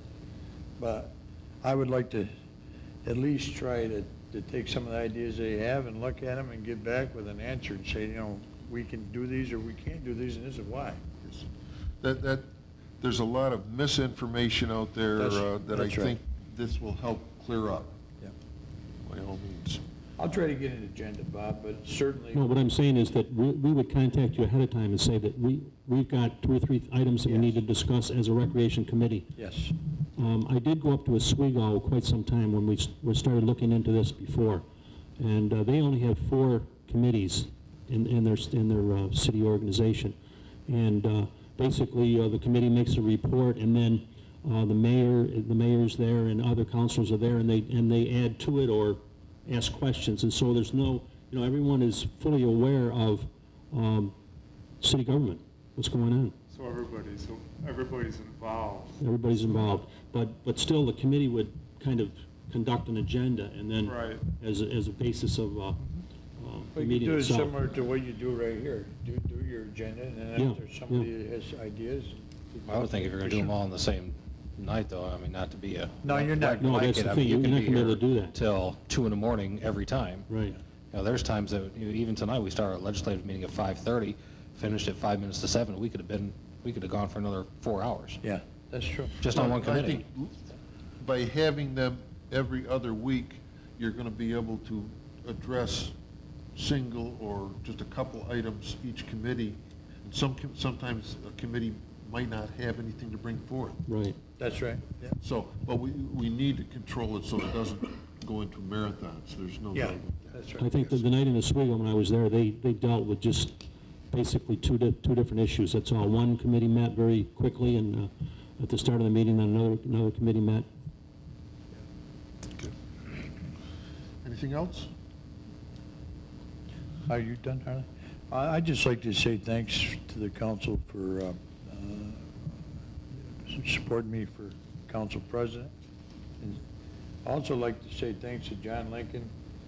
But I would like to at least try to, to take some of the ideas they have and look at them and get back with an answer and say, you know, we can do these or we can't do these, and this is why. Yes. That, that, there's a lot of misinformation out there That's- uh, that I that's right. think this will help clear up, Yeah. by all means. I'll try to get an agenda, Bob, but certainly, No, what I'm saying is that we, we would contact you ahead of time and say that we, we've got two or three items that we need to Yes. discuss as a Recreation Committee. yes. Um, I did go up to Oswego quite some time when we, s- we started looking into this before, and uh, they only have four committees in, in their, s- in their uh, city organization. And uh, basically, uh, the committee makes a report, and then uh, the mayor, the mayor's there, and other councilors are there, and they, and they add to it or ask questions. And so there's no, you know, everyone is fully aware of um, city government, what's going on. So everybody's, everybody's involved. Everybody's involved, but, but still, the committee would kind of conduct an agenda, and then Right. as, a- as a basis of, uh, uh, the But you meeting do it itself. similar to what you do right here. Do, do your agenda, and then Yeah, if there's somebody that has ideas. I would think if you're gonna do them all on the same night, though, I mean, not to be a. No, you're not. wet No, that's blanket, the I mean, thing. you You're can not gonna be here able to do that. Till two in the morning every time. Right, You know, there's times that, you know, even tonight, we start our legislative meeting at 5:30, finished at five minutes to seven. We could have been, we could have gone for another four hours, Yeah, that's true. just on one Well, I committee. think By having them every other week, you're going to be able to address single or just a couple items each committee. And some, com- sometimes a committee might not have anything to bring forth. right. That's right, yeah. So, but we, we need to control it so it doesn't go into marathons. There's no doubt Yeah, about that. that's right. I think that the night in Oswego, when I was there, they, they dealt with just basically two, di- two different issues, that's all. One committee met very quickly, and uh, at the start of the meeting, then another, another committee met. Anything else? Are you done, Harley? I, I'd just like to say thanks to the council for, uh, uh, supporting me for council president. And I'd Also like to say thanks to John Lincoln